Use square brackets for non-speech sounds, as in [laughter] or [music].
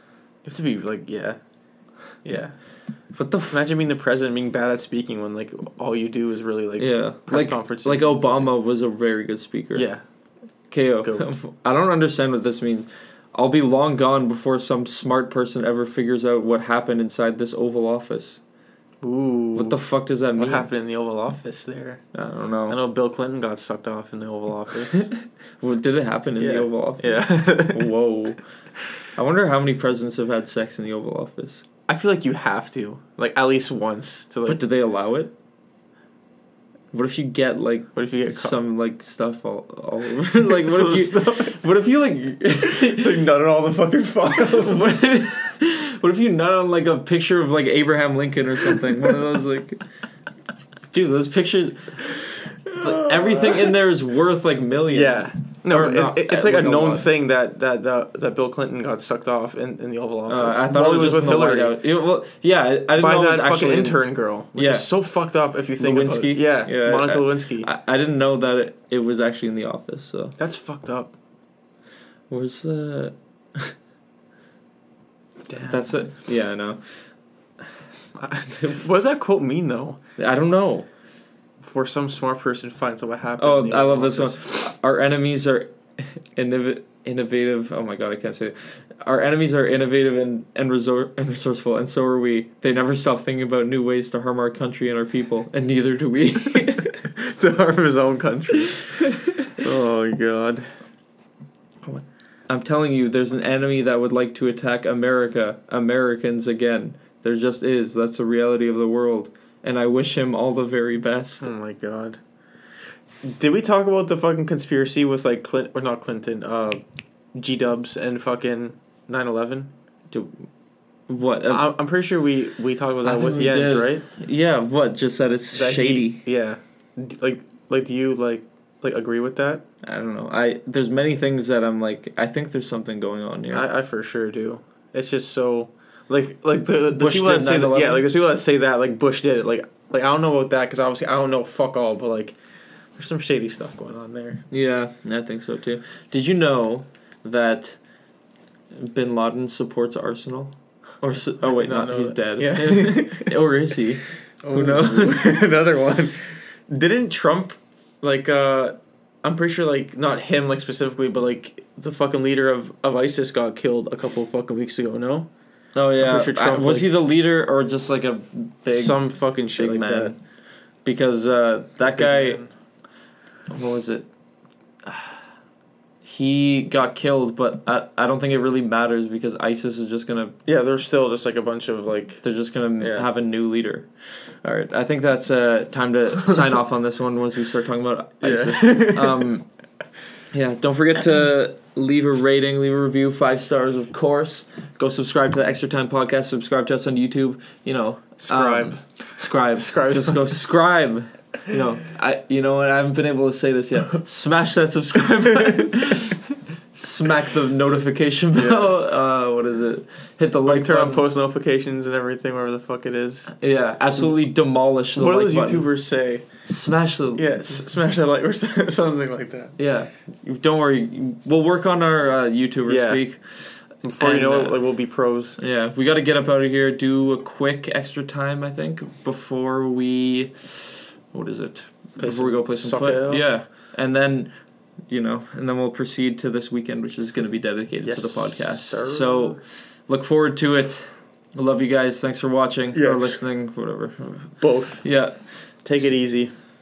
You have to be like yeah. Yeah. What the f- Imagine being the president being bad at speaking when like all you do is really like yeah, press like conferences. like Obama was a very good speaker. yeah. KO. Goat. [laughs] I don't understand what this means. I'll be long gone before some smart person ever figures out what happened inside this Oval Office. Ooh. What the fuck does that what mean? happened in the Oval Office there? I don't I know. know Bill Clinton got sucked off in the [laughs] Oval Office. Well, did it happen in Yeah. the Oval Office? yeah. [laughs] Whoa. I wonder how many presidents have had sex in the Oval Office. I feel like you have to. Like at least once to But like do they allow it? What if you get like what if you get caught? some like stuff all, all over? [laughs] like [laughs] what if you what if you like [laughs] it's like not in all the fucking files. what, if, what if you nut on like a picture of like Abraham Lincoln or something? One of those like, dude, those pictures. But everything in there is worth like millions. Yeah. No, Or but not- it, it's uh, like a like a known lot. thing that, that that that Bill Clinton got sucked off in, in the Oval Uh, Office. I thought it was just in the White House. Yeah, well, yeah, I I didn't by know it that was fucking actually. intern girl, which Yeah. is so fucked up if you think about Lewinsky? it. Yeah, Yeah, Monica I- Lewinsky. I, I didn't know that it, it was actually in the office. So That's fucked up. where's uh [laughs] Damn. [laughs] that's it? Yeah, I know. what does that quote mean though? I don't know. For some smart person finds out what happened. Oh, in the I love Oval this one. Office. Our enemies are [laughs] innov- innovative. Oh my god, I can't say. It. Our enemies are innovative and and, resor- and resourceful, and so are we. They never stop thinking about new ways to harm our country and our people, and neither do we. [laughs] [laughs] to harm his own country. oh god. I'm telling you, there's an enemy that would like to attack America, Americans again. There just is. That's the reality of the world, and I wish him all the very best. Oh my god. Did we talk about the fucking conspiracy with like Clint or not Clinton, uh, G Dubs and fucking 9-11? Do, what? Uh, I'm I'm pretty sure we we talked about I that think with we Jens, did. right? yeah, what? Just that it's That he- shady. yeah. D- Like like do you like like agree with that? I don't know. I there's many things that I'm like. I think there's something going on here. I, I for sure do. It's just so like like the, the Bush people did that say that yeah 9/11? like there's people that say that like Bush did it like like I don't know about that because obviously I don't know fuck all but like there's some shady stuff going on there. yeah, I think so too. Did you know that Bin Laden supports Arsenal? Or so, oh wait, did not not know he's that. [laughs] [laughs] dead. or is he? Who knows? Oh, Another one. Didn't Trump like uh I'm pretty sure like not him like specifically but like the fucking leader of of ISIS got killed a couple fucking weeks ago. No, Oh yeah. pretty sure Trump, I- was like- he the leader or just like a big some fucking shit big like man? that. Because uh, that Big guy, man. what was it? He got killed, but I, I don't think it really matters because ISIS is just gonna Yeah, there's still just like a bunch of like They're just gonna Yeah. have a new leader. All right, I think that's uh, time to [laughs] sign off on this one once we start talking about ISIS. Yeah. um, yeah, don't forget to leave a rating, leave a review, five stars, of course. Go subscribe to the Extra Time Podcast. Subscribe to us on YouTube. You know, Um, scribe. scribe, Scribe. Just go scribe. You know, I you know what? I haven't been able to say this yet. Smash that subscribe button. [laughs] Smack the notification bell. Uh, what is it? Hit the like Turn on button. post notifications and everything, wherever the fuck it is. Yeah, absolutely demolish the what do like those button. YouTubers say? Smash the Yeah, s- smash that like or [laughs] s- something like that. yeah. Don't worry, we'll work on our uh, YouTuber Yeah. speak. Before you And, know it, uh, like we'll be pros. Yeah, we got to get up out of here. Do a quick extra time, I think, before we. What is it? Play before we some go play some soccer. foot. Yeah, and then, you know, and then we'll proceed to this weekend, which is going to be dedicated Yes, to the podcast. sir. So, look forward to it. I love you guys. Thanks for watching Yes. or listening, whatever. Both. Yeah. Take it easy.